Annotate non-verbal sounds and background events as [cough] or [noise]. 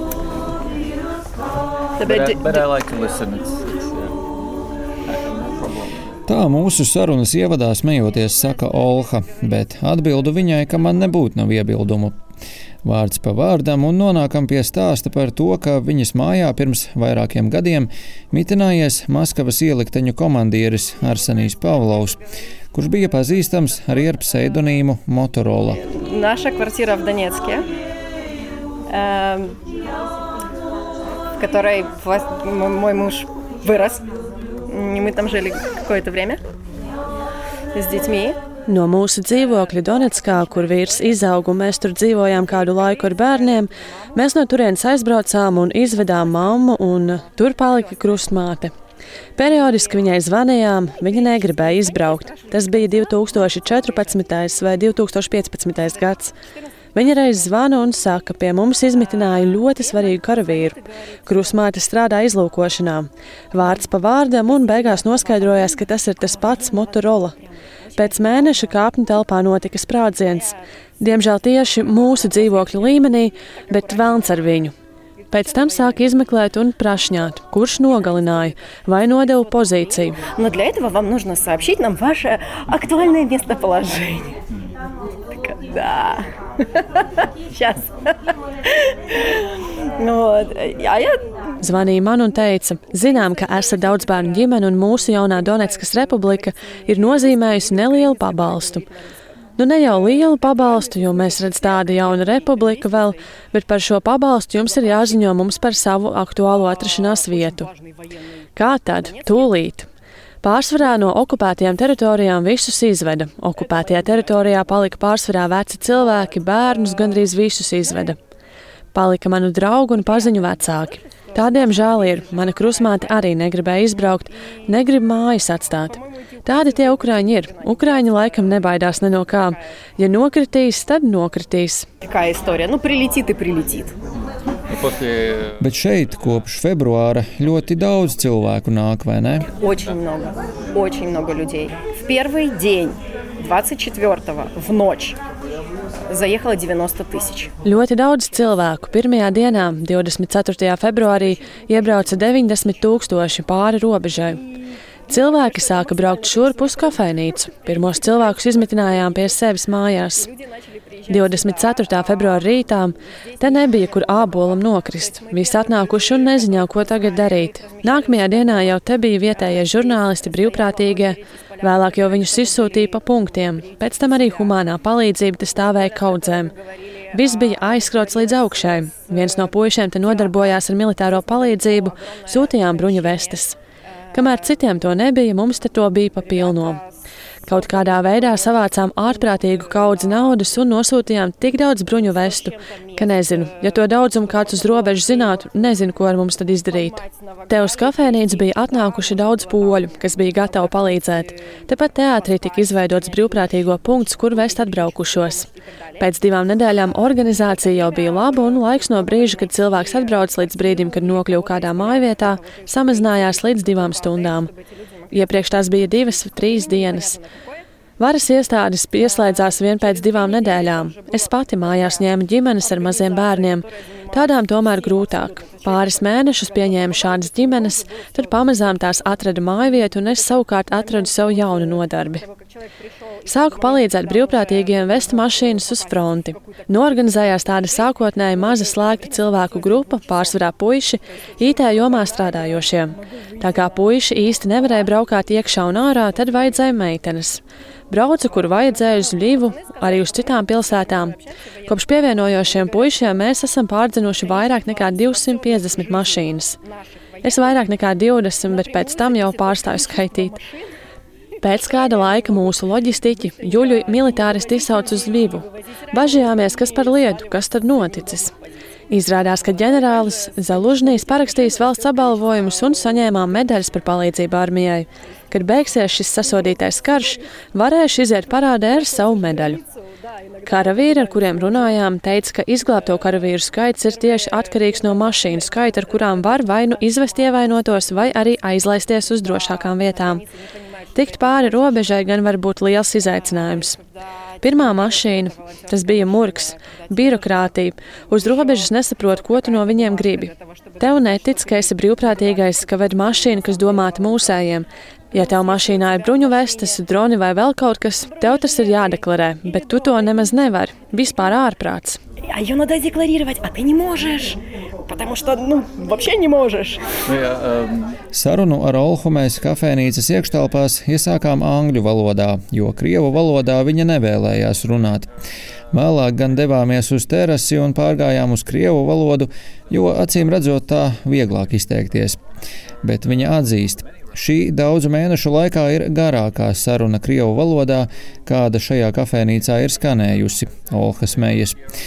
but, I, but I like to listen. It's, it's, Tā mūsu sarunas ievadā smejoties, saka Olha, bet atbildu viņai, ka man nebūtu nav iebildumu. Vārds pa vārdam, un nonākam pie stāsta par to, ka viņas mājā pirms vairākiem gadiem mitinājies Maskavas ielikteņu komandieris Arsenijs Pavlovs, kurš bija pazīstams arī ar pseidonīmu Motorola. Naša kvartīra Vdaņetskie. Um, в которой мой муж вырос. Мы там жили какое-то время с детьми. No mūsu dzīvokļa Donetskā, kur vīrs izauga un mēs tur dzīvojām kādu laiku ar bērniem, mēs no turienes aizbraucām un izvedām mammu, un tur palika krustmāte. Periodiski viņai zvanījām, viņa negribēja izbraukt. Tas bija 2014. vai 2015. gads. Viņa reiz zvana un saka, pie mums izmitināja ļoti svarīgu karavīru. Krusmāte strādā izlūkošanā. Vārds pa vārdam un beigās noskaidrojās, ka tas ir tas pats Motorola. Pēc mēneša kāpņu telpā notika sprādziens. Diemžēl tieši mūsu dzīvokļa līmenī, bet vēlns ar viņu. Pēc tam sāk izmeklēt un prašņāt, kurš nogalināja vai nodeva pozīciju. Но для этого вам нужно сообщить нам ваше актуальное местоположение. Да. [laughs] Сейчас. [laughs] Вот. А я Zvanīja man un teica, zinām, ka esat daudz bērnu ģimene un mūsu jaunā Donetskas republika ir nozīmējusi nelielu pabalstu. Nu, ne jau lielu pabalstu, jo mēs redzam tādu jaunu republiku vēl, bet par šo pabalstu jums ir jāziņo mums par savu aktuālo atrašanās vietu. Kā tad? Tūlīt! Pārsvarā no okupētajām teritorijām visus izveda. Okupētajā teritorijā palika pārsvarā veci cilvēki, bērnus gandrīz visus izveda. Palika manu draugu un paziņu vecāki. Tādiem žēl ir. Mana krusmāte arī negribēja izbraukt, negrib mājas atstāt. Tādi tie ukrāņi ir. Ukrāņi laikam nebaidās ne no kā. Ja nokritīs, tad nokritīs. Kā istorija? Nu, prilītīt, prilītīt. Bet šeit kopš februāra ļoti daudz cilvēku nāk, vai ne? Очень много, очень много людей. В первый день, 24 в ночь, заехало 90 тысяч. Ļoti daudz cilvēku pirmajā dienā, 24. februārī, iebrauca 90 tūkstoši pāri robežai. Cilvēki sāka braukt šurp uz kafejnīcu. Pirmos cilvēkus izmitinājām pie sevis mājās. 24. februāra rītā te nebija, kur ābolam nokrist. Visi atnākuši un neziņā, ko tagad darīt. Nākamajā dienā jau te bija vietējie žurnālisti, brīvprātīgie, vēlāk jau viņus izsūtīja pa punktiem. Pēc tam arī humānā palīdzība te stāvēja kaudzēm. Viss bija aizskrots līdz augšai. Viens no puišiem te nodarbojās ar militāro palīdzību, sūtījām bruņu vestes. Kamēr citiem to nebija, mums te to bija pa pilno. Kaut kādā veidā savācām ārprātīgu kaudzi naudas un nosūtījām tik daudz bruņu vestu, ka nezinu, ja to daudzumu kāds uz robežas zinātu, nezinu, ko ar mums tad izdarītu. Te uz kafejnīcu bija atnākuši daudz poļu, kas bija gatavi palīdzēt. Tepat teātrī tika izveidots brīvprātīgo punkts, kur vest atbraukušos. Pēc divām nedēļām organizācija jau bija laba un laiks no brīža, kad cilvēks atbrauc līdz brīdim, kad nokļuva kādā mājvietā, samazinājās līdz divām stundām. Iepriekš tās bija divas, trīs dienas. Varas iestādes pieslēdzās vien pēc divām nedēļām. Es pati mājās ņēmu ģimenes ar maziem bērniem. Tādām tomēr grūtāk. Pāris mēnešus pieņēmu šādas ģimenes, tad pamazām tās atrada mājvietu, un es savukārt atradu savu jaunu nodarbi. Sāku palīdzēt brīvprātīgiem vest mašīnas uz fronti. Norganizējās tāda sākotnēji maza slēgta cilvēku grupa, pārsvarā puiši, IT jomā strādājošie. Tā kā puiši īsti nevarēja braukāt iekšā un ārā, tad vajadzēja meitenes. Braucu, kur vajadzēja uz Ļivu, arī uz citām pilsētām. Kopš pievienojošiem puišiem mēs esam pārdzinuši vairāk nekā 250 mašīnas. Es vairāk nekā 20, bet pēc tam jau pārstāju skaitīt. Pēc kāda laika mūsu loģistiķi Juļu militāristi izsauca uz Ļivu. Bažījāmies, kas par lietu, kas tad noticis. Izrādās, ka ģenerālis Zalužņīs parakstījis valsts apbalvojumus un saņēmām medaļas par palīdzību armijai. Kad beigsies šis sasodītais karš, varēšu iziet parādē ar savu medaļu. Karavīri, ar kuriem runājām, teica, ka izglābto karavīru skaits ir tieši atkarīgs no mašīnu skaita, ar kurām var vai nu izvest ievainotos, vai arī aizlaisties uz drošākām vietām. Tikt pāri robežai gan var būt liels izaicinājums. Pirmā mašīna, tas bija murgs, birokrātija. Uz robežas nesaprot, ko tu no viņiem gribi. Tev netic, ka esi brīvprātīgais, ka ved mašīnu, kas domāta mūsējiem. Ja tev mašīnā ir bruņu vestes, droni vai vēl kaut kas, tev tas ir jādeklarē, bet tu to nemaz nevari. Vispār ārprāts. А ее надо декларировать, а ты не можешь. Потому что, nu, вообще не можешь. Sarunu ar Olhu mēs kafejnīcas iekštelpās iesākām angļu valodā, jo krievu valodā viņa nevēlējās runāt. Vēlāk gan devāmies uz terasi un pārgājām uz krievu valodu, jo acīm redzot tā vieglāk izteikties. Bet viņa atzīst, Šī daudzu mēnešu laikā ir garākā saruna Krievu valodā, kāda šajā kafejnīcā ir skanējusi Olhas Mejas.